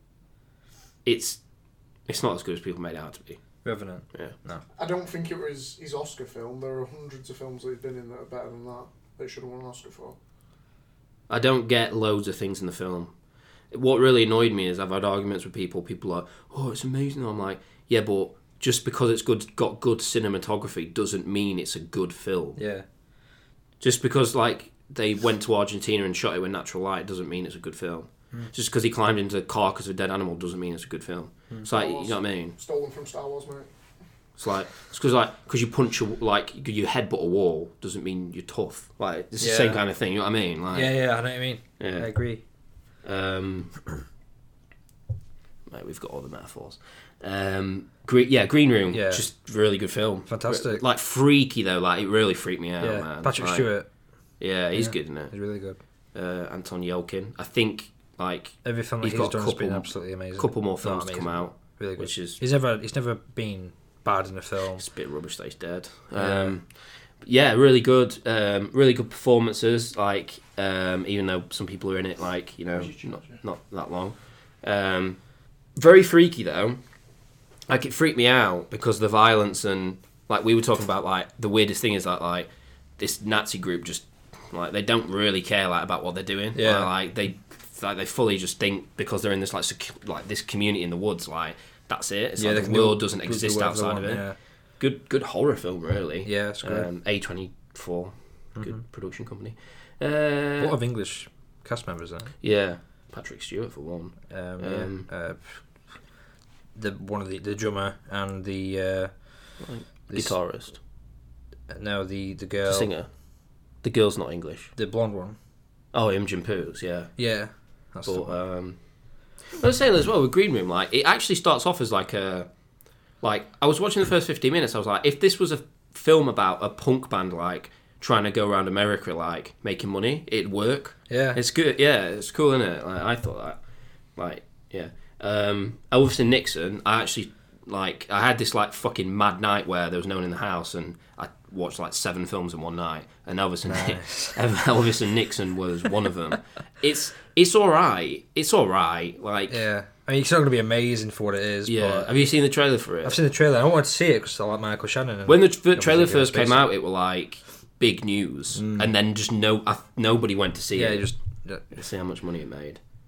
It's it's not as good as people made it out to be. Revenant. I don't think it was his Oscar film. There are hundreds of films that he's been in that are better than that. That he should have won an Oscar for. I don't get loads of things in the film. What really annoyed me is I've had arguments with people. People are, oh, it's amazing. I'm like, yeah, but just because it's good, got good cinematography doesn't mean it's a good film. Yeah. Just because like they went to Argentina and shot it with natural light doesn't mean it's a good film. Just because he climbed into a car because of a dead animal doesn't mean it's a good film. It's like you know what I mean. Stolen from Star Wars, mate. It's like it's because like because you punch a, like you headbutt a wall doesn't mean you're tough. Like it's the same Yeah. kind of thing. You know what I mean? Like Yeah, yeah, I know what you mean. yeah. I agree. Um, right, we've got all the metaphors. Um, green, yeah, Green Room. Yeah. just really good film. Fantastic. Like freaky though, like it really freaked me out. yeah, Oh, man. Patrick Like, Stewart Yeah, he's Yeah. good in it. is really good. Uh, Anton Yelkin. I think like Every film that He's he's, got a done has been couple- absolutely a amazing. couple more films Not to come amazing. out, Really good. which is He's never he's never been bad in a film. it's a bit rubbish that he's dead. Yeah. Um, but yeah, really good, um, really good performances. Like um, even though some people are in it, like you know, not, not that long. Um, very freaky though. Like it freaked me out because of the violence and like we were talking about like the weirdest thing is that like this Nazi group just like they don't really care like about what they're doing. Yeah. Like, like they like they fully just think because they're in this like sec- like this community in the woods like that's it. It's like they the can do- world doesn't do exist whatever they outside want, of it. Yeah, Good good horror film really. yeah it's good. Um, A24, good production company. Uh, a lot of English cast members there. yeah, Patrick Stewart for one. Um, Um, yeah. uh, the one of the the drummer and the uh, this- Guitarist, No, the the the girl, singer. The girl's not English. the blonde one. Oh, Imogen Poots, yeah. Yeah, that's the But one. um, I was saying as well with Green Room, like it actually starts off as like a, like I was watching the first fifteen minutes, I was like, if this was a film about a punk band like trying to go around America like making money, it'd work. yeah. It's good, yeah. It's cool, isn't it? Like, I thought that, like, yeah. Um, Elvis and Nixon. I actually like. I had this like fucking mad night where there was no one in the house, and I watched like seven films in one night. And Elvis and Elvis and Nixon was one of them. It's it's all right. It's all right. Like, yeah. Yeah, I mean, it's not going to be amazing for what it is. but Have you seen the trailer for it? I've seen the trailer. and I wanted to see it because I like Michael Shannon. and when the tr- obviously trailer Kevin first came Spacey. out, it were like big news, and then just no I, nobody went to see yeah, it. just yeah, Let's see how much money it made.